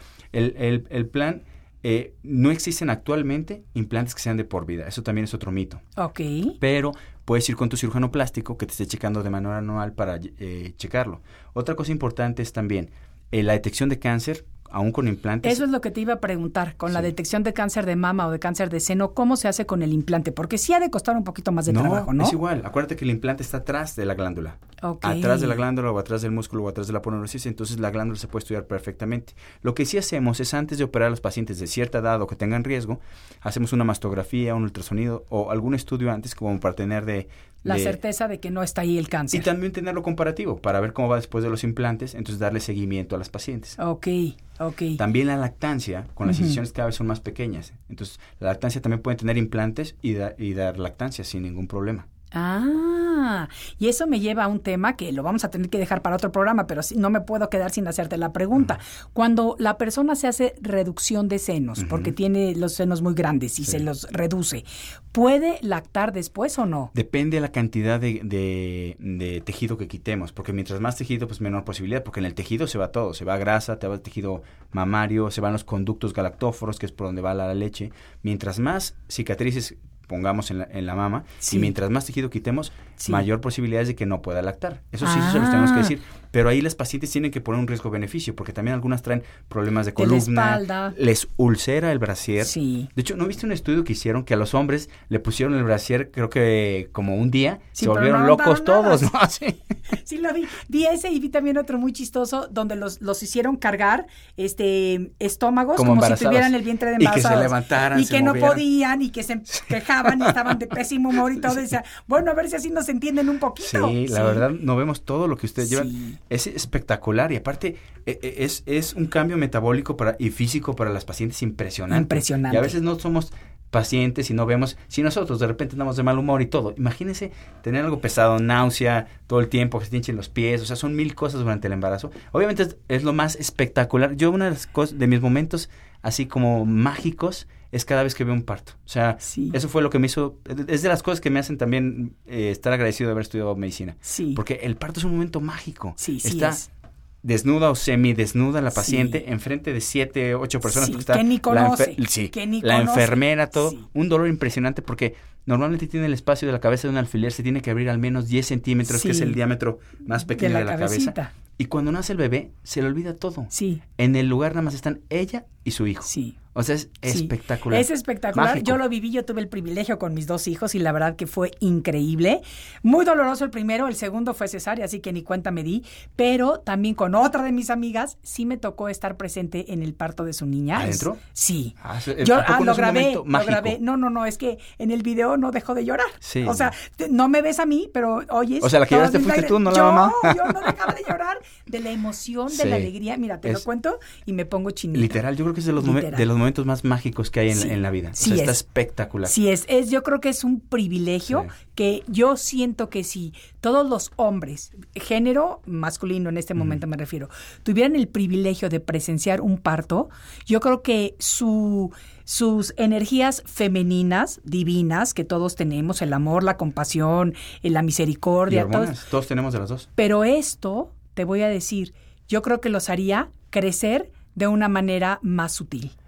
El, el, el plan eh, no existen actualmente implantes que sean de por vida. Eso también es otro mito. Ok. Pero puedes ir con tu cirujano plástico que te esté checando de manera anual para eh, checarlo. Otra cosa importante es también eh, la detección de cáncer aún con implantes. Eso es lo que te iba a preguntar, con la detección de cáncer de mama o de cáncer de seno, ¿cómo se hace con el implante? Porque sí ha de costar un poquito más de trabajo, ¿no? es igual. Acuérdate que el implante está atrás de la glándula. Atrás de la glándula o atrás del músculo o atrás de la aponeurosis, entonces la glándula se puede estudiar perfectamente. Lo que sí hacemos es antes de operar a los pacientes de cierta edad o que tengan riesgo, hacemos una mastografía, un ultrasonido o algún estudio antes como para tener de, la certeza de que no está ahí el cáncer. Y también tenerlo comparativo para ver cómo va después de los implantes, entonces darle seguimiento a las pacientes. Ok, ok. También la lactancia, con las incisiones cada vez son más pequeñas. Entonces, la lactancia también puede tener implantes y, y dar lactancia sin ningún problema. Ah, y eso me lleva a un tema que lo vamos a tener que dejar para otro programa, pero no me puedo quedar sin hacerte la pregunta. Cuando la persona se hace reducción de senos, porque tiene los senos muy grandes y se los reduce, ¿puede lactar después o no? Depende de la cantidad de, de, tejido que quitemos, porque mientras más tejido, pues menor posibilidad, porque en el tejido se va todo, se va grasa, te va el tejido mamario, se van los conductos galactóforos, que es por donde va la leche. Mientras más cicatrices pongamos en la, en la mama y mientras más tejido quitemos, mayor posibilidad de que no pueda lactar. Eso sí, se los tenemos que ah. decir. Pero ahí las pacientes tienen que poner un riesgo-beneficio, porque también algunas traen problemas de columna, les ulcera el brasier. Sí. De hecho, ¿no viste un estudio que hicieron que a los hombres le pusieron el brasier, creo que como un día, se volvieron locos todos, ¿no? Sí. sí, lo vi. Vi ese y vi también otro muy chistoso, donde los, los hicieron cargar este estómagos como, si tuvieran el vientre de embarazados. Y que se levantaran, Y que no podían, y que se quejaban y estaban de pésimo humor y todo. Y decía, bueno, a ver si así nos entienden un poquito. Sí, la verdad, no vemos todo lo que ustedes llevan. Es espectacular y aparte e, e, es, es un cambio metabólico para, y físico para las pacientes impresionante. Impresionante. Y a veces no somos pacientes y no vemos, si nosotros de repente andamos de mal humor y todo, imagínense tener algo pesado, náusea, todo el tiempo, que se hinchen los pies, o sea, son mil cosas durante el embarazo. Obviamente es, lo más espectacular. Yo una de las cosas, de mis momentos así como mágicos, es cada vez que veo un parto. O sea, eso fue lo que me hizo, es de las cosas que me hacen también eh, estar agradecido de haber estudiado medicina. Sí. Porque el parto es un momento mágico. Sí, sí Está desnuda o semidesnuda la paciente enfrente de siete, ocho personas. porque está que ni conoce. La, sí, la enfermera, todo. Un dolor impresionante porque normalmente tiene el espacio de la cabeza de un alfiler, se tiene que abrir al menos 10 centímetros, que es el diámetro más pequeño de la, cabeza. Y cuando nace el bebé, se le olvida todo. Sí. En el lugar nada más están ella y su hijo. Sí. O sea, es espectacular. Es espectacular. Yo lo viví, yo tuve el privilegio con mis dos hijos y la verdad que fue increíble. Muy doloroso el primero, el segundo fue cesárea, así que ni cuenta me di. Pero también con otra de mis amigas sí me tocó estar presente en el parto de su niña. ¿Adentro? Sí. Ah, yo ah, lo grabé, lo grabé. No, no, no, es que en el video no dejó de llorar. Sí. O sea, no me ves a mí, pero oyes. O sea, la que lloraste fuiste tú, no la mamá. Yo no dejaba de llorar de la emoción, de la alegría. Mira, te lo cuento y me pongo chinita. Literal, yo creo que es de los, de los momentos más mágicos que hay en, la vida. Sí está espectacular. Sí es, es, yo creo que es un privilegio que yo siento que si todos los hombres, género masculino en este momento me refiero, tuvieran el privilegio de presenciar un parto, yo creo que su sus energías femeninas, divinas, que todos tenemos, el amor, la compasión, la misericordia. todos, todos tenemos de las dos. Pero esto, te voy a decir, yo creo que los haría crecer de una manera más sutil.